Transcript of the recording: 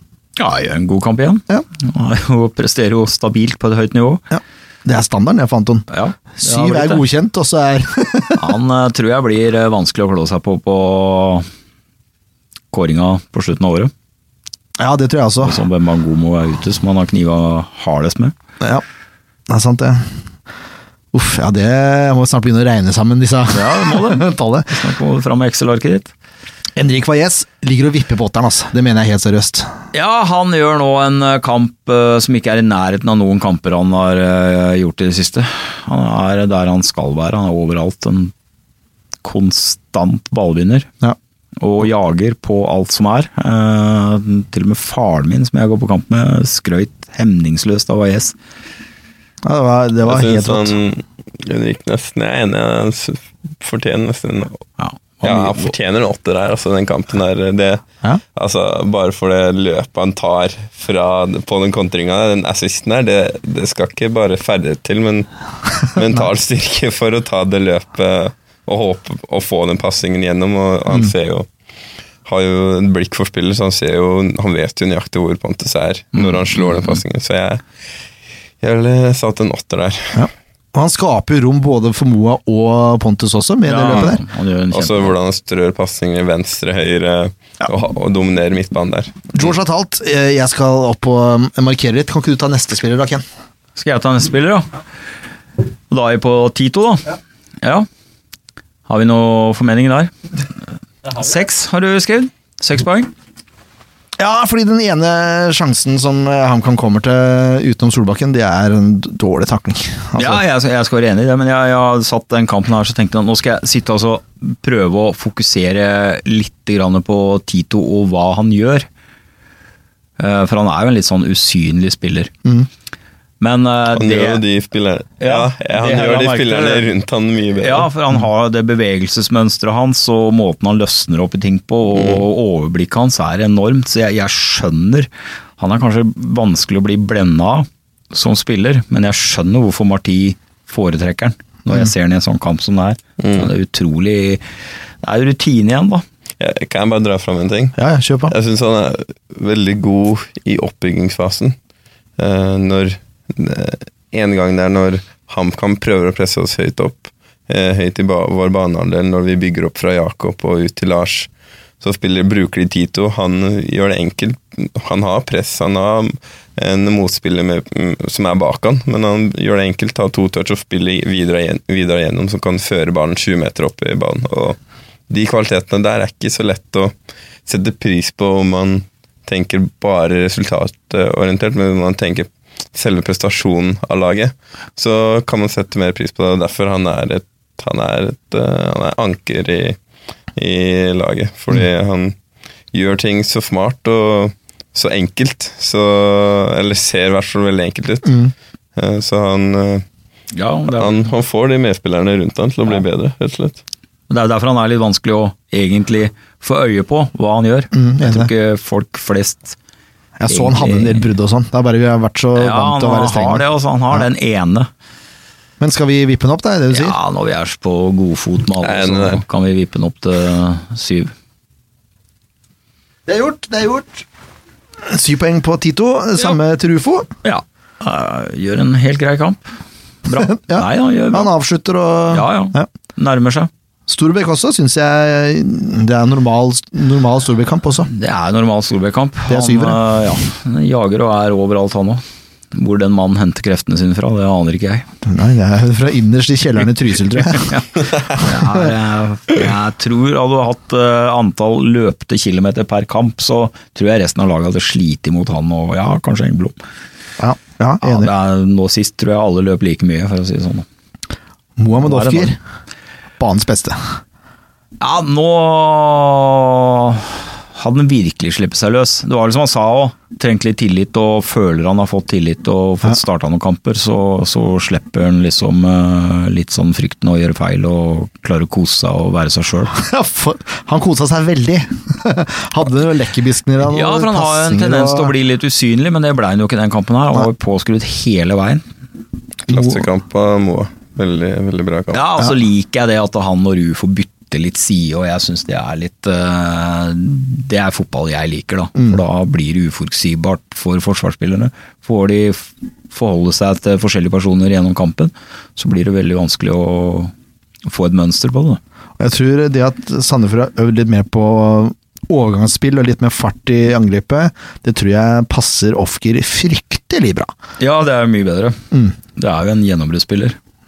Ja, jeg gjør en god kamp igjen. Ja. Han er jo- presterer jo stabilt på et høyt nivå. Ja. Det er standarden jeg for Anton. Ja, det har Syv blitt er det. godkjent, og så er Han eh, tror jeg blir eh, vanskelig å klå seg på på kåringa på slutten av året. Ja, det tror jeg Og også. som Bembangomo er ute, som han har kniva hardest med. Ja, det er sant, det. Uff, ja det jeg må snart begynne å regne sammen disse Ja, du må det. tallet. Nå kommer du fram med Excel-arket ditt. Henrik Valles ligger og vipper på åtteren, altså. Det mener jeg helt seriøst. Ja, han gjør nå en eh, kamp eh, som ikke er i nærheten av noen kamper han har eh, gjort i det siste. Han er der han skal være, han er overalt. En konstant ballvinner. Ja. Og jager på alt som er. Eh, til og med faren min, som jeg går på kamp med, skrøyt hemningsløst av E AIS. Ja, det var, det var Jeg helt syns rått. han Henrik nesten Jeg er enig, han s- fortjener nesten en Ja, Ja, han- han fortjener en åtter her, altså, den kampen der. Det, Ja. altså, bare for det løpet han tar fra, på den kontringa, den assisten her, det, det skal ikke bare ferdighet til, men mental styrke for å ta det løpet og håpe å få den passingen gjennom. Og han Mm. ser jo har jo et blikk for spillet, så han ser jo Han vet jo nøyaktig hvor Pontus er når han slår den Mm. passingen, så jeg jeg ville satt en åtter der. Ja. Og han skaper jo rom både for Moa og Pontus også, med det løpet der. Han gjør en kjempe... Altså hvordan han strør pasninger venstre, høyre og, ha- og dominerer midtbanen der. George har talt. Eh, Jeg skal opp og eh, markere litt. Kan ikke du ta neste spiller, da, Ken? Skal jeg ta neste spiller, da? Da er vi på Tito, da. Ja. Har vi noe formening der? Seks har du skrevet. Seks poeng. Ja, fordi den ene sjansen som eh, HamKam kommer til eh, utenom Solbakken, det er en d- dårlig takling. Ja, Altså, jeg, jeg skal være enig i det, men jeg, jeg har satt den kampen her, så tenkte jeg at nå skal jeg sitte og så prøve å fokusere litt grann på Tito og hva han gjør. Eh, For han er jo en litt sånn usynlig spiller. Mm. Men eh, Han det gjør jo de spillerne Ja, Ja, han det har jeg gjør de merket. spillerne rundt han mye bedre. Ja, for han har det bevegelsesmønsteret hans og måten han løsner opp i ting på, og Mm. overblikket hans er enormt, så jeg, jeg skjønner Han er kanskje vanskelig å bli blenda av som spiller, men jeg skjønner hvorfor Marti foretrekker han når Mm. jeg ser han i en sånn kamp som det her. Det er utrolig Det er rutine igjen, da. Jeg, kan jeg bare dra fram en ting? ja, ja kjør på. Jeg syns han er veldig god i oppbyggingsfasen. Eh, når eh, En gang der når HamKam prøver å presse oss høyt opp, eh, høyt i ba vår banehalvdel, når vi bygger opp fra Jakob og ut til Lars, så spiller, bruker de Tito. Han gjør det enkelt. Han har press, han har en motspiller med, som er bak han, men han gjør det enkelt. Tar to touch og spiller videre, igjen- videre gjennom, som kan føre ballen 20 meter opp i banen. og de kvalitetene der er ikke så lett å sette pris på om man tenker bare resultatorientert, men om man tenker selve prestasjonen av laget, så kan man sette mer pris på det. og Derfor han er et, han er et eh, han er anker i, i laget. Fordi han gjør ting så smart og så enkelt, så, eller ser i hvert fall veldig enkelt ut. Eh, Så han, eh, Ja, det er, han, han får de medspillerne rundt han til å bli bedre, rett og slett. det er jo derfor han er litt vanskelig å egentlig få øye på hva han gjør. Mm, jeg tror enig. ikke folk flest Jeg så han hadde en del brudd og sånn. Det er bare vi har vært så Ja, vant han til å være har det, strenge. altså. Han har den ene. Men skal vi vippe den opp, da? Er det det du sier? Ja, når vi er på god fot med Jeg er alle, enig så der. kan vi vippe den opp til syv. Det er gjort, det er gjort. Syv poeng på Tito, samme til Rufo. Ja. Eh, Gjør en helt grei kamp. Bra. Ja. Nei, han gjør Han bra. avslutter og Ja, ja. Nærmer seg. Storbekk også, syns jeg det er normal, normal Storbekk-kamp også. Det er normal Solbekk-kamp. Det er syvere. Han, eh, ja. Han jager og er overalt, han òg. Hvor den mannen henter kreftene sine fra, det aner ikke jeg. Nei, det er fra innerst i kjelleren i Trysil, tror jeg. Ja. Jeg, jeg, eh, jeg tror hadde du hatt eh, antall løpte kilometer per kamp, så tror jeg resten av laget hadde slitt imot han og ja, kanskje Engblom. Ja, ja Ja, det enig. er, nå sist tror jeg alle løp like mye, for å si det sånn. Mohammed Nå er det Ofker, banens beste. Ja, nå hadde han virkelig sluppet seg løs. Det var det som han sa òg. Trengte litt tillit, og føler han har fått tillit og fått starta noen kamper, så, så slipper han liksom eh, litt sånn frykten å gjøre feil og klarer å kose seg og være seg sjøl. Ja, for- Han kosa seg veldig. Hadde jo lekkerbiskener og Ja, for han har jo en passinger tendens til å og- bli litt usynlig, men det ble han jo ikke i den kampen her. Han var jo påskrudd hele veien. Klassekamp av Moa. Veldig, veldig bra kamp. Ja, og så liker jeg det at han og Ruud får bytte litt side, og jeg syns det er litt eh, Det er fotball jeg liker, da. For da blir det uforutsigbart for forsvarsspillerne. Får de f- forholde seg til forskjellige personer gjennom kampen, så blir det veldig vanskelig å å få et mønster på det. da. Og Jeg tror det at Sandefjord har øvd litt mer på overgangsspill og litt mer fart i angrepet, det tror jeg passer Ofker fryktelig bra. Ja, det er mye bedre. Mm. Det er jo en gjennombruddsspiller.